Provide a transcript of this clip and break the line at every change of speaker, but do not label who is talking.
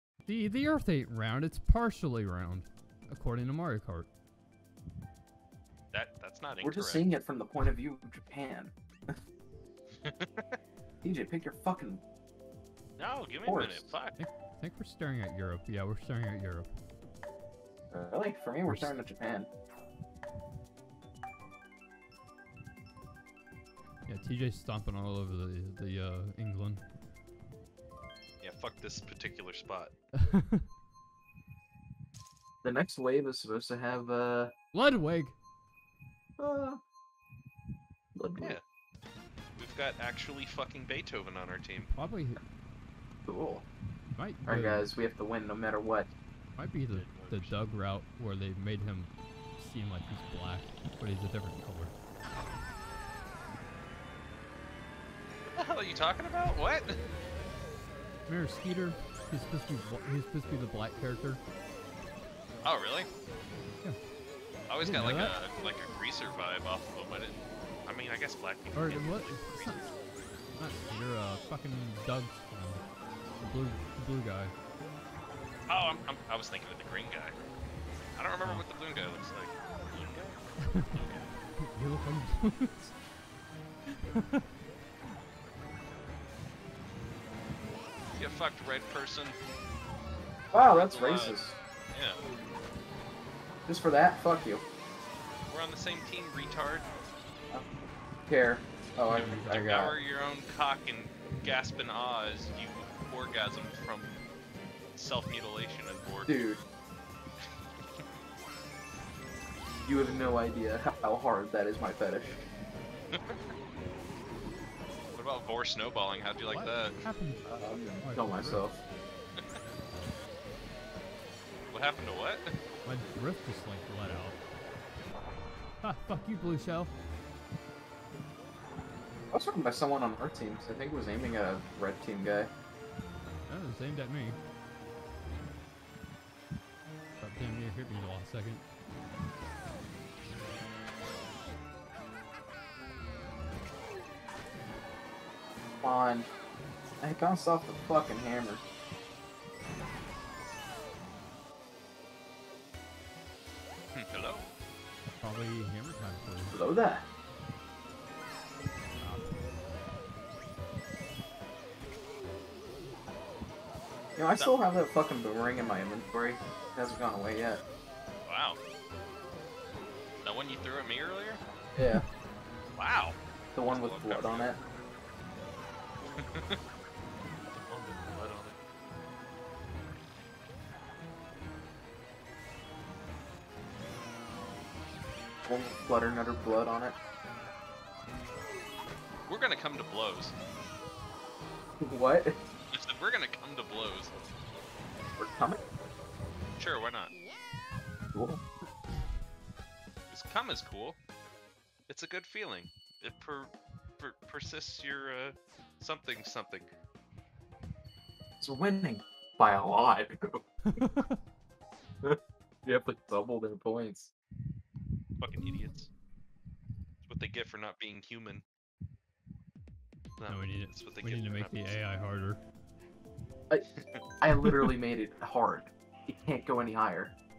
The the Earth ain't round. It's partially round, according to Mario Kart.
That that's not
We're just seeing it from the point of view of Japan. DJ, pick your fucking.
No, give me a minute. Fuck.
I think we're staring at Europe. Yeah, we're staring at Europe.
Really? For me, we're
We're
starting at Japan.
Yeah, TJ's stomping all over the the uh, England.
Yeah, fuck this particular spot.
The next wave is supposed to have uh,
Ludwig.
uh Ludwig.
Yeah. We've got actually fucking Beethoven on our team.
Probably
Cool.
might
All right, guys, we have to win no matter what.
Might be the the Doug route where they made him seem like he's black, but he's a different color.
What the hell are you talking about? What?
Remember Skeeter? He's supposed to be he's supposed to be the black character.
Oh, really?
Yeah.
I always got like
that.
a like a greaser vibe off of him. I didn't. I mean, I guess black people.
Or what? not, not Skeeter. Uh, fucking Doug. The blue the blue guy.
Oh, I'm, I'm, I was thinking of the green guy. I don't remember what the blue guy looks like.
You look like blues.
Get fucked, red person.
Wow, that's
Uh,
racist.
Yeah.
Just for that, fuck you.
We're on the same team, retard.
Care. Oh, I, I
Devour
got.
your own cock and gasp in awe as you orgasm from self-mutilation and bored.
Dude. You have no idea how hard that is my fetish.
What about Vor snowballing? How'd you like
what
that?
happened? Wait,
kill myself.
What happened to what?
My drift just like let out. Ah, fuck you, blue shell.
I was talking by someone on our team, 'cause I think it was aiming at a red team guy.
That was aimed at me. God damn, you hit me the last second.
Come on. I bounced off the fucking hammer.
Hmm, Hello?
Probably hammer time for you.
Below that. You know, I still have that fucking boomerang in my inventory. It hasn't gone away yet.
Wow. That one you threw at me earlier?
Yeah.
Wow.
The one with
Love
blood on it.
The one with blood on it.
One with Flutternutter blood on it.
We're gonna come to blows.
What?
I we're gonna come to blows.
We're coming?
Sure, why not?
Cool.
Because come is cool. It's a good feeling. It per, per persists your uh, something something.
It's winning by a lot. you have to double their points.
Fucking idiots. That's what they get for not being human.
No, we need it.
That's what they
We
get
need to make the AI harder.
I literally made it hard. It can't go any higher.